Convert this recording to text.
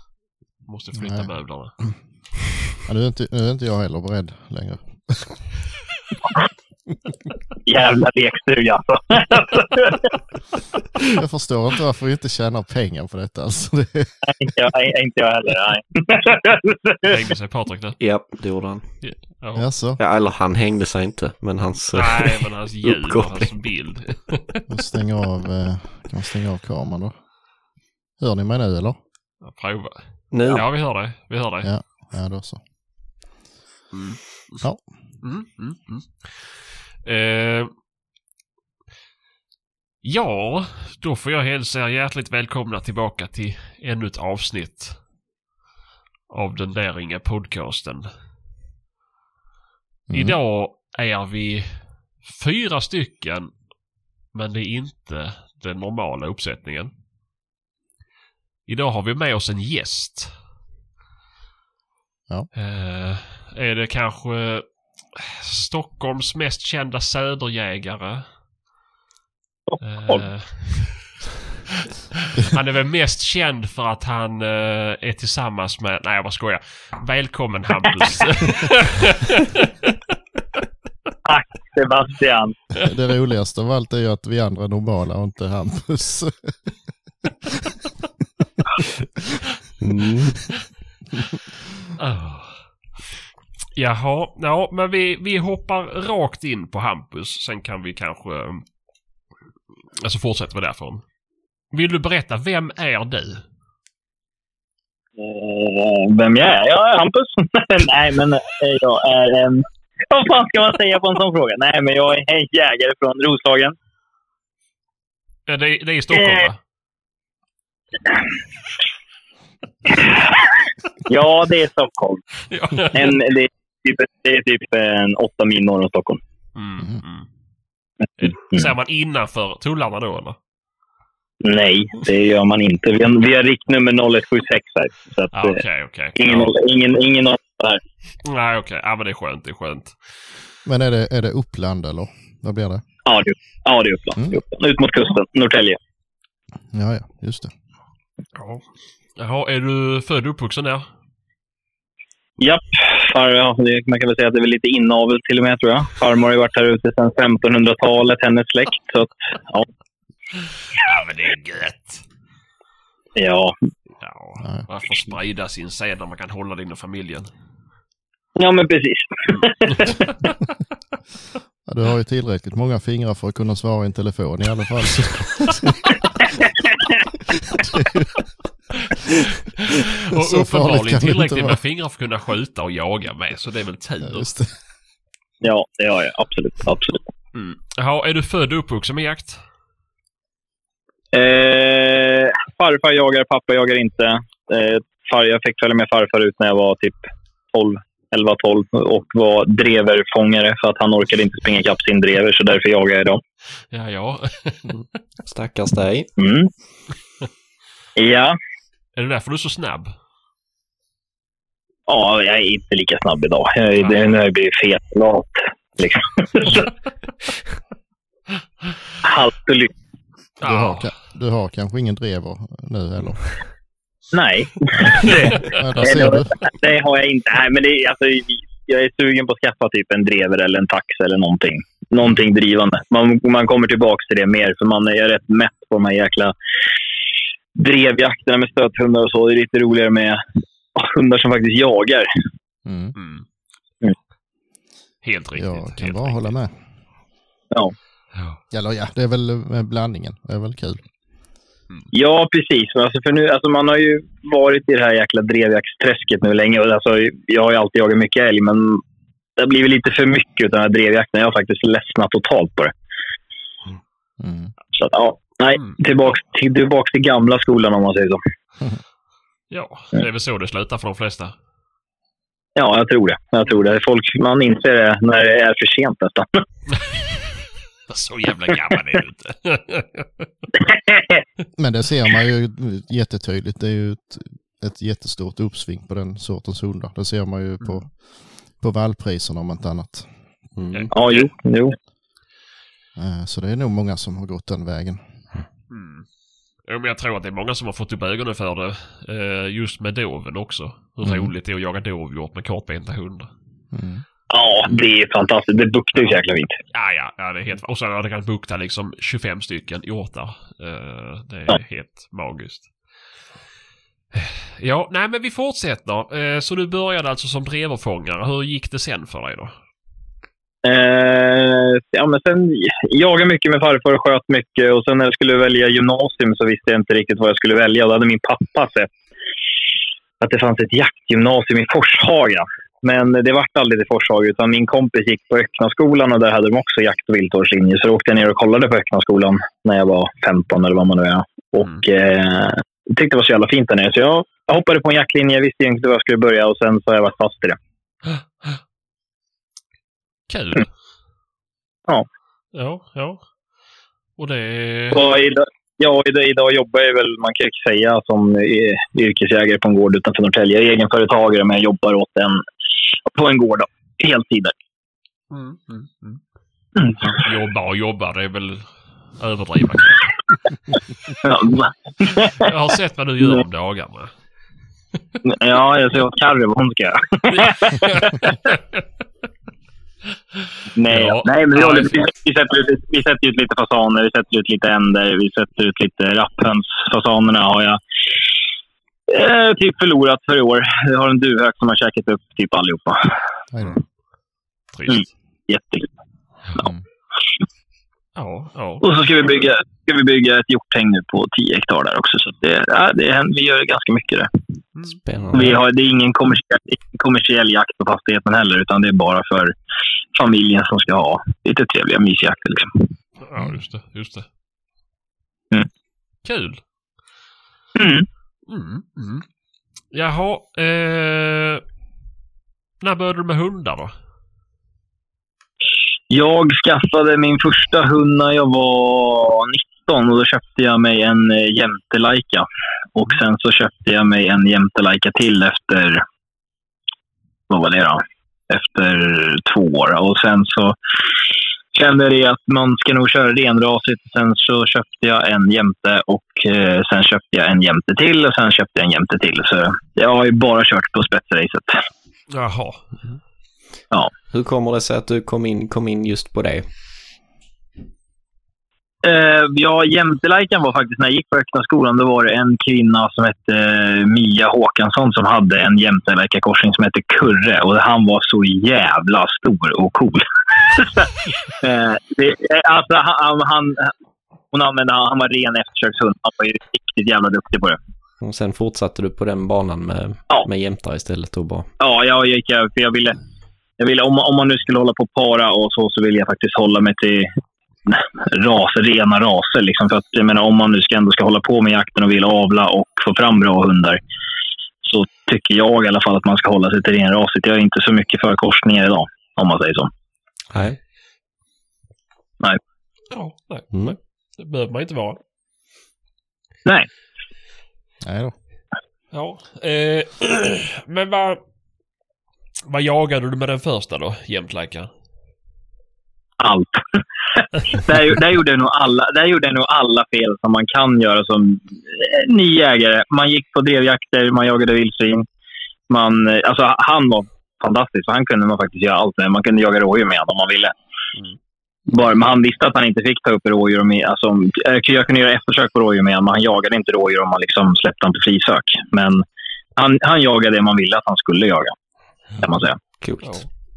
Måste flytta Nej. möblerna. Ja, nu, är inte, nu är inte jag heller beredd längre. Jävla lekstuga alltså. Jag förstår inte varför vi inte tjänar pengar på detta. Alltså, det är, inte, jag, inte jag heller, nej. Hängde sig Patrik nu? Ja, det gjorde han. Ja. alltså, Ja, eller han hängde sig inte, men hans... Nej, men hans ljud och hans bild. jag stänger av, eh, kan man stänga av kameran då? Hör ni mig nu eller? Ja, Prova. Nu. Ja, vi hör dig. Vi hör dig. Ja, ja då så. Mm. Ja. Mm, mm, mm. Eh, ja, då får jag hälsa er hjärtligt välkomna tillbaka till ännu ett avsnitt av den där inga podcasten. Mm. Idag är vi fyra stycken, men det är inte den normala uppsättningen. Idag har vi med oss en gäst. Ja. Eh, är det kanske Stockholms mest kända söderjägare? Stockholm. Eh, han är väl mest känd för att han eh, är tillsammans med... Nej, jag bara skojar. Välkommen Hampus. Tack Sebastian. Det roligaste av allt är ju att vi andra är normala och inte Hampus. Mm. Oh. Jaha, ja men vi, vi hoppar rakt in på Hampus. Sen kan vi kanske... um, Alltså fortsätter vi därifrån. Vill du berätta, vem är du? Eh, vem jag är? Jag är Hampus. Nej, men jag är en... Vad fan ska man säga på en sån fråga? Nej, men jag är en jägare från Roslagen. Ja, Det, det är i Stockholm Eh. va? Ja, det är Stockholm. En, det, är typ, det är typ en åtta mil norr om Stockholm. Mm, mm. Ser man innanför tullarna då eller? Nej, det gör man inte. Vi har, vi har riktnummer 0176 här. Så att, Ja, eh, Okej, okej. ingen, Ja. ingen, ingen här. Nej, okej. Ja, men det är skönt. Det är skönt. Men är det, är det Uppland eller? Vad blir det? Ja, det, ja, det är Uppland. Mm. Är Uppland. Ut mot kusten, Norrtälje. Ja, ja, just det. Ja. Jaha, är du född och uppvuxen där? Japp, far, ja, det, man kan väl säga att det är lite inavel till och med tror jag. Farmor har ju varit här ute sedan 1500-talet, hennes släkt. Så att, ja, Ja, men det är gött. ja. Ja, Ja. varför sprida sin sed när man kan hålla det inom familjen? Ja, men precis. Ja, du har ju tillräckligt många fingrar för att kunna svara i en telefon i alla fall. Och Så uppenbarligen tillräckligt vara. med fingrar för att kunna skjuta och jaga med, så det är väl ja, tur. Ja, det har jag. Absolut. absolut. Mm. Jaha, är du född och uppvuxen med jakt? Eh, farfar jagar, pappa jagar inte. Eh, far, jag fick följa med farfar ut när jag var typ 12, 11, 12 och var dreverfångare för att han orkade inte springa ikapp sin drever, så därför jagar jag idag. Ja, ja. Stackars dig. Mm. Ja. Är det därför du är så snabb? ja, jag är inte lika snabb idag. Jag, är- Nej. Nu har jag blivit fetlat. Liksom. Halt och lyft. Du, har, du har kanske ingen drever nu heller? Nej, ser du. det har jag inte. Nej, men det, är- alltså, jag är sugen på att skaffa typ en drever eller en tax eller någonting. Någonting drivande. Man, man kommer tillbaka till det mer, för man är rätt mätt på de här jäkla drevjakterna med stöthundar och så. Det är lite roligare med hundar som faktiskt jagar. Mm. Mm. Mm. Helt riktigt. Jag kan bara riktigt. hålla med. Ja. Eller ja, det är väl med blandningen. Det är väl kul. Ja, precis. Alltså, för nu, alltså, man har ju varit i det här jäkla drevjaktsträsket nu länge. Och Alltså, jag har ju alltid jagat mycket älg, men det har blivit lite för mycket av den här drevjakten. Jag har faktiskt ledsnat totalt på det. Mm. Så att, ja, nej, Mm. tillbaks, till, tillbaks till gamla skolan om man säger så. Ja, det är väl så det slutar för de flesta. Ja, jag tror det. Jag tror det. Folk, man inser det när det är för sent nästan. Så jävla gammal är du inte. Men det ser man ju jättetydligt. Det är ju ett, ett jättestort uppsving på den sortens hundar. Det ser man ju på, på vallpriserna om inte annat. Mm. ja, jo. jo. Eh, Så det är nog många som har gått den vägen. Mm. Jo, men jag tror att det är många som har fått upp ögonen för det. Eh, just med doven också. Hur Mm. roligt det är att jaga dovhjort med kortbenta hundar. Mm. Ja, det är fantastiskt. Det buktar ju så jäkla fint. Ja, ja, ja det är helt... Och så hade kan bukta liksom 25 stycken hjortar. Eh, det är Ja. helt magiskt. Ja, nej men vi fortsätter. Eh, så du började alltså som dreverfångare. Hur gick det sen för dig då? Eh, ja, men sen jagade mycket med farfar och sköt mycket. Och sen när jag skulle välja gymnasium så visste jag inte riktigt vad jag skulle välja. Då hade min pappa sett att det fanns ett jaktgymnasium i Forshaga. Men det vart aldrig till Forshaga, utan min kompis gick på Öcknaskolan och där hade de också jakt och viltvårdslinje. Så då åkte jag ner och kollade på Öcknaskolan när jag var 15 eller vad man nu är. Och eh, tyckte det var så jävla fint där nere. Så jag, hoppade på en jaktlinje, visste inte var jag skulle börja och sen så har jag varit fast i det. Kul. Mm. Ja. Ja, ja. Och det... Och idag, ja, idag, idag jobbar jag väl, man kan ju säga, som eh, yrkesjägare på en gård utanför Norrtälje. Jag är egenföretagare, men jag jobbar åt en, på en gård. Då. Heltid. där. Mm, mm, mm. Mm. Jobbar och jobbar, det är väl överdrivet. Ja, Jag har sett vad du gör om dagarna. ja, jag ser åt hon ska göra. Nej, Ja. nej men vi, håller, vi, sätter ut, vi sätter ut lite fasaner, vi sätter ut lite änder, vi sätter ut lite rapphöns. Fasanerna har jag eh, typ förlorat för i år. Jag har en duvhök som har käkat upp typ allihopa. Då. Trist. Mm. Jättekul. Mm. Ja, ja. Och så ska vi bygga, ska vi bygga ett hjorthäng nu på 10 hektar där också. Så det, ja, det, händer- vi gör ganska mycket där. Spännande. Vi har, det är ingen kommersiell, ingen kommersiell jakt på fastigheten heller, utan det är bara för familjen som ska ha lite trevliga mysjakter. Liksom. Ja, just det. Just det. Mm. Kul. Mm. Mm, mm. Jaha. Eh, när började du med hundar då? Jag skaffade min första hund när jag var 19 och då köpte jag mig en eh, jämtelajka. Och sen så köpte jag mig en jämtelajka till efter, vad var det då? Efter två år. Och sen så kände det att man ska nog köra renrasigt. Sen så köpte jag en jämte och eh, sen köpte jag en jämte till och sen köpte jag en jämte till. Så jag har ju bara kört på spetsracet. Jaha. Hur kommer det sig att du kom in, kom in just på det? Eh, ja, jämtelajkan var faktiskt, när jag gick på öppna skolan, då var det en kvinna som hette eh, Mia Håkansson som hade en jämtelajkakorsning som hette Kurre. Och han var så jävla stor och cool. Eh, det, alltså, han, han, hon använde, han var ren eftersökshund. Han var ju riktigt jävla duktig på det. Och sen fortsatte du på den banan med, Ja. med jämtar istället och bara... Ja, jag gick över för jag ville... Jag ville om, om man nu skulle hålla på para och så, så vill jag faktiskt hålla mig till raser, rena raser. Liksom. För att, jag menar, om man nu ska, ändå ska hålla på med jakten och vill avla och få fram bra hundar så tycker jag i alla fall att man ska hålla sig till renrasigt. Jag är inte så mycket för korsningar idag, om man säger så. Nej. Ja, nej. Mm. Det behöver man inte vara. Nej. Nej då. Ja. Eh, men vad... Vad jagade du med den första då, jämtlajkan? Allt. där, där, gjorde nog alla, där gjorde nog alla fel som man kan göra som eh, ny jägare. Man gick på drevjakter, man jagade vildsvin. Man, eh, alltså, han var fantastisk, för han kunde man faktiskt göra allt med. Man kunde jaga rådjur med honom om man ville. Mm. Bara, men han visste att han inte fick ta upp rådjur. Med, alltså, eh, jag kunde göra eftersök på rådjur med honom, men han jagade inte rådjur om man liksom släppte honom på frisök. Men han, han jagade det man ville att han skulle jaga, kan man säga. Coolt. Ja.